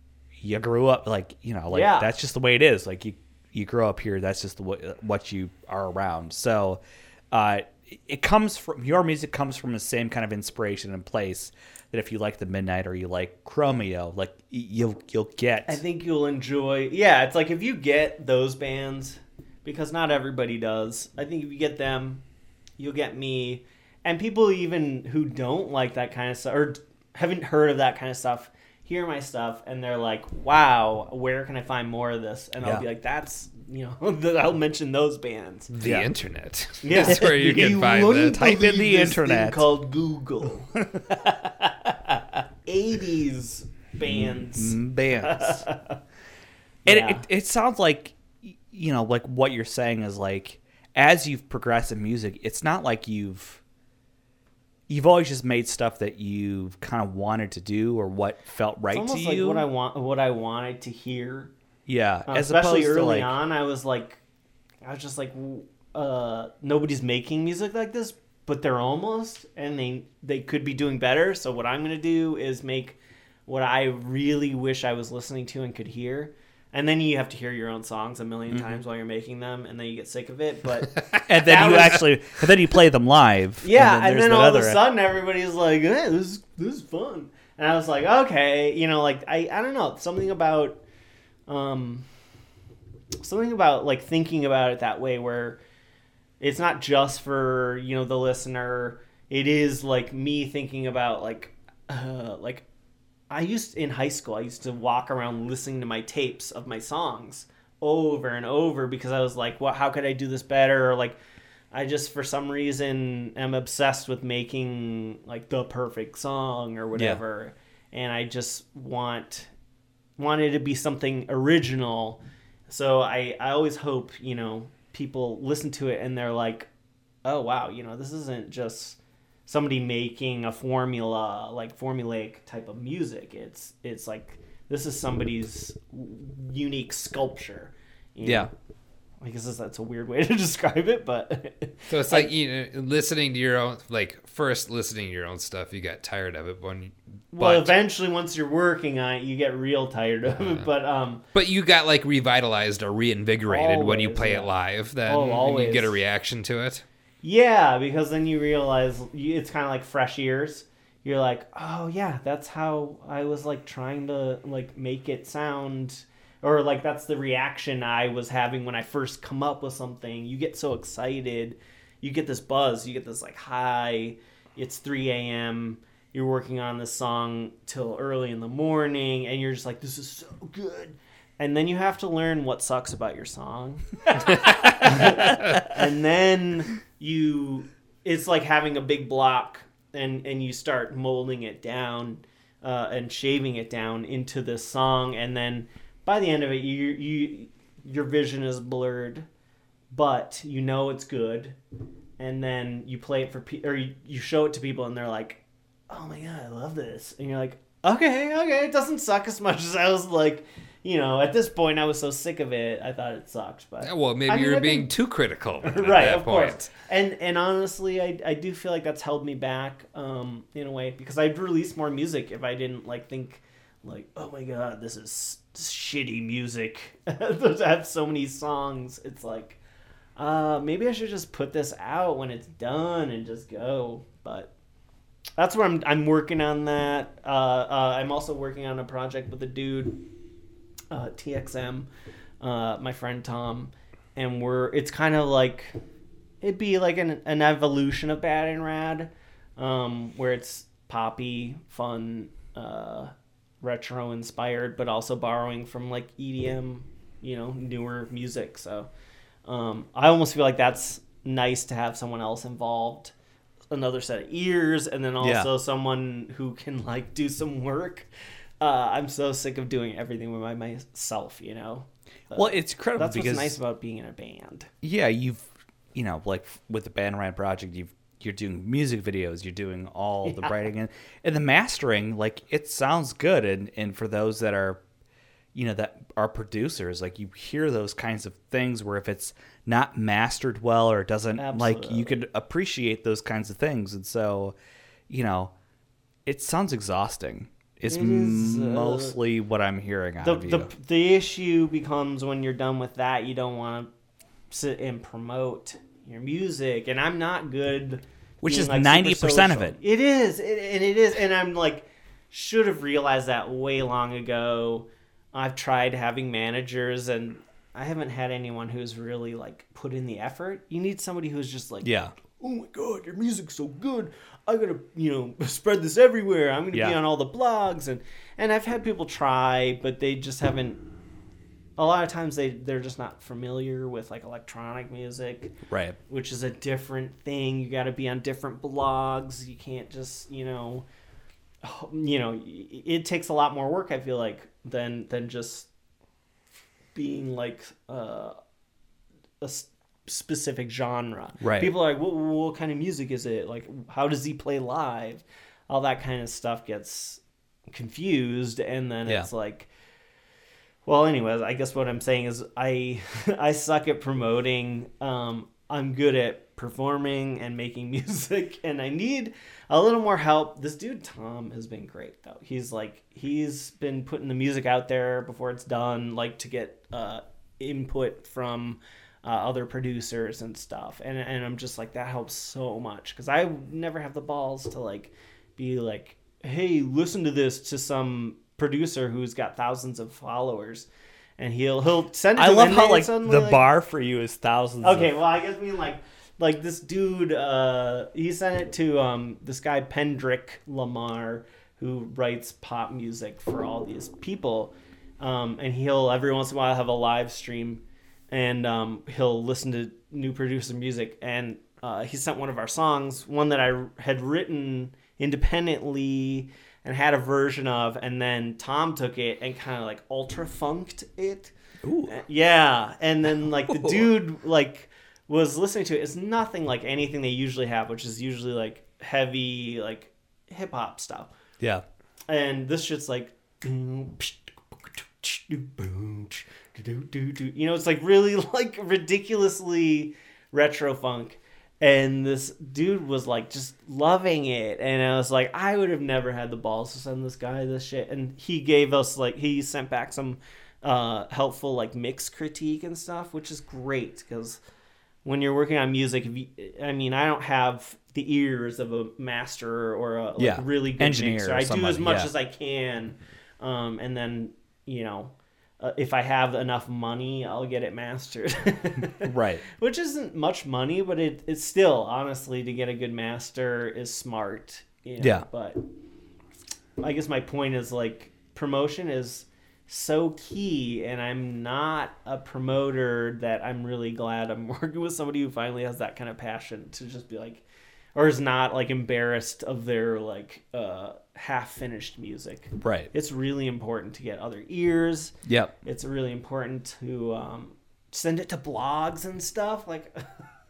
you grew up like you know like Mm-hmm. Yeah. that's just the way it is like you you grow up here that's just the what you are around so uh it comes from your music comes from the same kind of inspiration and place that if you like the midnight or you like chromeo like you'll you'll get I think you'll enjoy. Yeah, it's like if you get those bands, because not everybody does. I think if you get them, you'll get me, and people even who don't like that kind of stuff or haven't heard of that kind of stuff hear my stuff and they're like, "Wow, where can I find more of this?" And Yeah. I'll be like, "That's you know, I'll mention those bands." The Yeah. internet. Yeah. That's where you can find wouldn't. Type in believe the this thing internet. called Google. 80s bands. Mm, bands and Yeah. it, it sounds like you know like what you're saying is like as you've progressed in music it's not like you've you've always just made stuff that you've kind of wanted to do or what felt right to like you what I want, what I wanted to hear. yeah Uh, especially early like on, I was like, I was just like, uh, nobody's making music like this, but they're almost, and they they could be doing better. So what I'm gonna do is make what I really wish I was listening to and could hear. And then you have to hear your own songs a 1000000 Mm-hmm. times while you're making them, and then you get sick of it. But and then you was- actually and then you play them live Yeah, and then, there's that all of a other- sudden everybody's like, "This is this is fun," and I was like, "Okay," you know, like I I don't know something about um something about like thinking about it that way where it's not just for you know the listener. It is like me thinking about like uh, like I used in high school. I used to walk around listening to my tapes of my songs over and over because I was like, "What? How could I do this better?" Or like, I just for some reason am obsessed with making like the perfect song or whatever, and I just want wanted to be something original. So I I always hope you know people listen to it and they're like, "Oh wow, you know this isn't just." Somebody making a formula like formulaic type of music it's it's like this is somebody's unique sculpture you know? yeah i guess that's a weird way to describe it but So it's like you know, listening to your own, like first listening to your own stuff, you got tired of it when, well but, eventually once you're working on it you get real tired of it but um but you got like revitalized or reinvigorated when you play yeah. it live. Then Oh, you get a reaction to it. Yeah because then you realize it's kind of like fresh ears. You're like oh yeah that's how i was like trying to like make it sound or like that's the reaction i was having when i first come up with something. You get so excited. You get this buzz. You get this like high it's 3 a.m you're working on this song till early in the morning and you're just like this is so good. And then you have to learn what sucks about your song. and then you it's like having a big block and and you start molding it down uh, and shaving it down into this song. And then by the end of it you you your vision is blurred but you know it's good. And then you play it for pe- or you, you show it to people and they're like oh my god i love this. And you're like okay okay it doesn't suck as much as i was like you know at this point i was so sick of it i thought it sucked but Well, maybe I mean, you're I've being been- too critical. at right that of point. course and and honestly I, I do feel like that's held me back um in a way because i'd release more music if i didn't like think like oh my god this is shitty music to have so many songs it's like uh maybe i should just put this out when it's done and just go but that's where i'm i'm working on that uh, uh i'm also working on a project with a dude uh, TXM, uh, my friend Tom, and we're it's kind of like it'd be like an, an evolution of BadnRad, um, where it's poppy, fun, uh, retro inspired, but also borrowing from like EDM, you know, newer music. So um, I almost feel like that's nice to have someone else involved, another set of ears, and then Yeah. also someone who can like do some work. Uh, I'm so sick of doing everything by myself, you know. Well, it's incredible That's because what's nice about being in a band. yeah, you've you know like with the BadnRad project, you've you're doing music videos, you're doing all the Yeah. writing and and the mastering. Like it sounds good, and and for those that are you know that are producers, like you hear those kinds of things where if it's not mastered well or it doesn't like you could appreciate those kinds of things, and so you know it sounds exhausting. It's It is, uh, mostly what I'm hearing out The, of you. the the issue becomes when you're done with that, you don't want to sit and promote your music, and I'm not good. Which is like, 90% of it. It is, it, and it is, and I'm like, should have realized that way long ago. I've tried having managers, and I haven't had anyone who's really like put in the effort. You need somebody who's just like, yeah. oh my god, your music's so good. I gotta, you know, spread this everywhere. I'm gonna be on all the blogs and and I've had people try, but they just haven't. A lot of times they they're just not familiar with like electronic music, Right. which is a different thing. You got to be on different blogs. You can't just you know, you know, it takes a lot more work. I feel like than than just being like uh, a specific genre. Right. People are like, what, what kind of music is it? Like, how does he play live? All that kind of stuff gets confused, and then Yeah. it's like, well, anyways, I guess what I'm saying is I I suck at promoting. Um, I'm good at performing and making music, and I need a little more help. This dude Tom has been great though. He's like he's been putting the music out there before it's done, like to get uh, input from uh, other producers and stuff. And and I'm just like that helps so much because I never have the balls to like be like, hey, listen to this to some producer who's got thousands of followers. And he'll he'll send it. I to love how like suddenly, the like- bar for you is thousands. of- Okay, well, I guess I mean like like this dude. Uh, he sent it to um this guy Pendrick Lamar who writes pop music for all these people, um, and he'll every once in a while have a live stream, and um, he'll listen to new producer music, and uh, he sent one of our songs, one that I had written independently and had a version of, and then Tom took it and kind of like ultra funked it. Ooh. Yeah, and then like the dude like was listening to it. It's nothing like anything they usually have, which is usually like heavy like hip hop stuff. Yeah. And this shit's like you know, it's like really like ridiculously retro funk. And this dude was like just loving it. And I was like, I would have never had the balls to send this guy this shit. And he gave us like he sent back some uh helpful like mix critique and stuff, which is great because when you're working on music, you, I mean, I don't have the ears of a master or a like, Yeah, really good engineer mixer. I do as much yeah. as I can, um, and then you know, uh, if I have enough money, I'll get it mastered. Right. Which isn't much money, but it it's still honestly to get a good master is smart. You know? Yeah. But I guess my point is like promotion is so key and I'm not a promoter that I'm really glad I'm working with somebody who finally has that kind of passion to just be like or is not like embarrassed of their like uh half finished music. Right. It's really important to get other ears. Yep. It's really important to um send it to blogs and stuff like